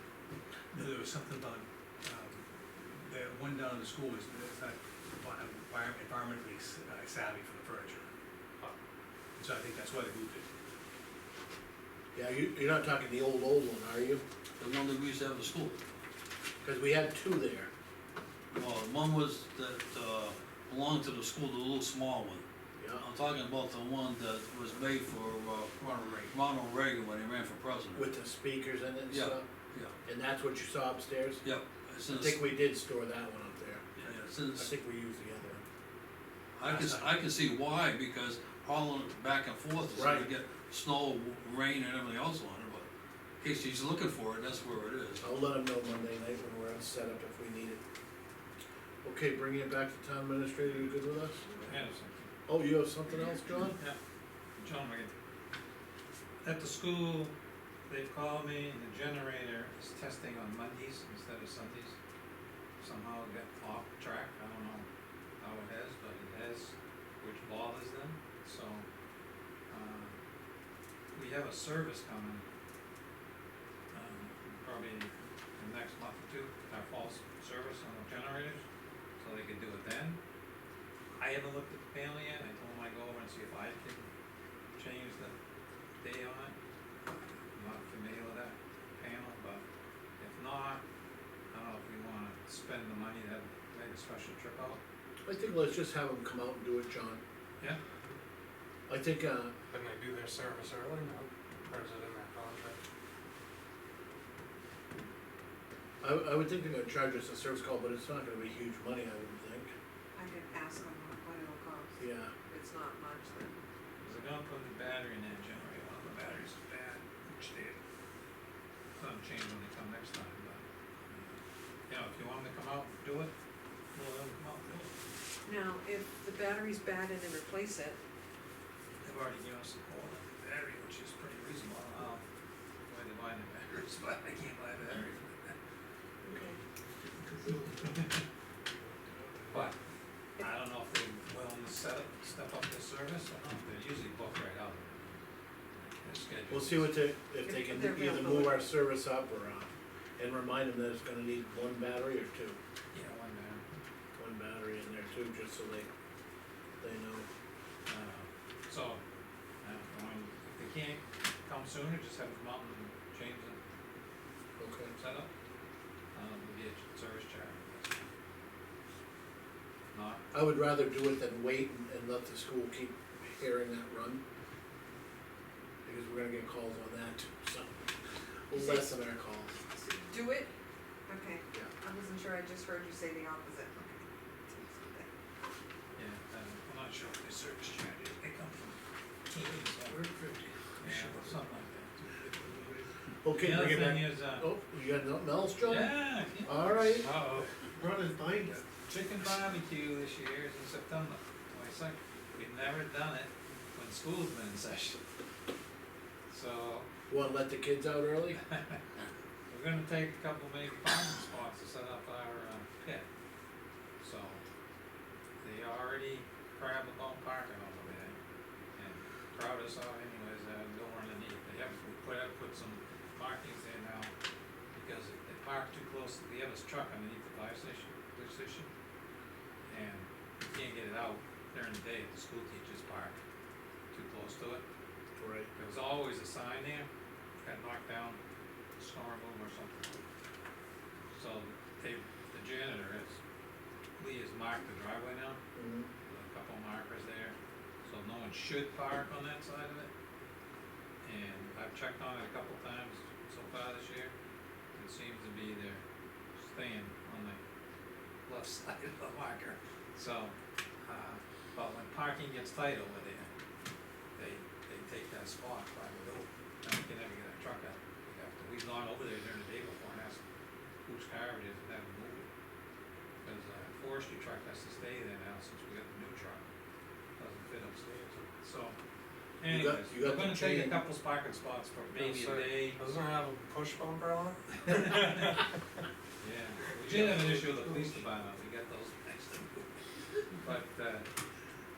was something about, um, that one down in the school is, is not envi- environmentally s- uh, savvy for the furniture. So I think that's why they moved it. Yeah, you, you're not talking the old, old one, are you? the one that we used to have at school. Cause we had two there. Well, Uh, one was that, uh, belonged to the school, the little small one. Yeah, I'm talking about the one that was made for, uh, Ronald Reagan. Ronald Reagan when he ran for president. with the speakers in it and Yeah, stuff, Yeah, and that's what you saw upstairs? yeah, it's in I the, s- think we did store that one up there. yeah, it's in the, I s- think we used the other one. I can, I can see why, because hauling it back and forth is gonna Right. get snow, rain and everything else on it, but in case he's looking for it, that's where it is. I'll let them know Monday night when we're on setup if we need it. Okay, bringing it back to town administrator, you good with us? Oh, you have something else, John? Yeah, John Wigan. At the school, they've called me and the generator is testing on Mondays instead of Sundays. Somehow it got off track, I don't know how it has, but it has, which bothers them, so, um, we have a service coming. Um, probably in the next month or two, our fall s- service on the generators, so they could do it then. I haven't looked at the panel yet, I told him I'd go over and see if I can change the day on it. I'm not familiar with that panel, but if not, I don't know if we wanna spend the money to have, make a special trip out. I think let's just have them come out and do it, John. Yeah. I think, uh, Didn't they do their service early, no? Or is it in their contract? I, I would think they're gonna charge us a service call, but it's not gonna be huge money, I wouldn't think. I can ask them what- what it'll cost, Yeah. if it's not much, then. Cause they're gonna put the battery in that generator, one of the batteries is bad, which they, gonna change when they come next time, but. You know, if you want them to come out and do it, we'll let them come out and do it. Now, if the battery's bad and they replace it, They've already given us a call on the battery, which is pretty reasonable, I don't know why they're buying the batteries, but they can't buy batteries. okay, But, I don't know if they willing to set up, step up their service, or not, they're usually booked right out. Their schedule We'll see what they, if they can If they're either move available. our service up or, uh, and remind them that it's gonna need one battery or two. is- Yeah, one man, One battery in there too, just so they, they know. uh, so, I don't know, and if they can't come sooner, just have them come out and change the Okay. setup. Um, maybe a service charge, I guess. Not, I would rather do it than wait and, and let the school keep hearing that run. Because we're gonna get calls on that too, so, Is we'll it- lessen our calls. so do it, okay, Yeah. I wasn't sure, I just heard you say the opposite, okay. yeah, um, I'm not sure if their service charge, is. they come from teams, or, yeah, something like that. Okay, The other bring it thing back. is, uh, Oh, you got nothing else, John? yeah, Alright, uh-oh, Run his binder. chicken barbecue this year is in September, twenty-second, we've never done it when school's been in session. So, wanna let the kids out early? We're gonna take a couple maybe parking spots to set up our uh, pit. So, they already crab about parking over there. And crowd us out anyways, uh, door underneath, they have, we put up, put some markings there now. Because if they park too close to the other's truck underneath the fire station, police station. And you can't get it out during the day, if the school teachers park too close to it. Right. There was always a sign there, got knocked down, snow removal or something. So they, the janitor has, Lee has marked the driveway now, Mm-hmm. Mhm. with a couple markers there, so no one should park on that side of it. And I've checked on it a couple times so far this year, it seems to be they're staying on the left side of the marker. So, uh, but when parking gets tight over there, they, they take that spot by the door, and we can never get a truck out. We have to, we've gone over there during the day before and asked whose car it is and had them move it. Cause uh, forestry truck has to stay there now since we got the new truck, doesn't fit upstairs, You so. got- Anyways, you got we're the gonna chain. take a couple parking spots for maybe a sir. day. Doesn't it have a push bumper on it? Yeah, we did have an issue with the police department, we got those next time. But, uh,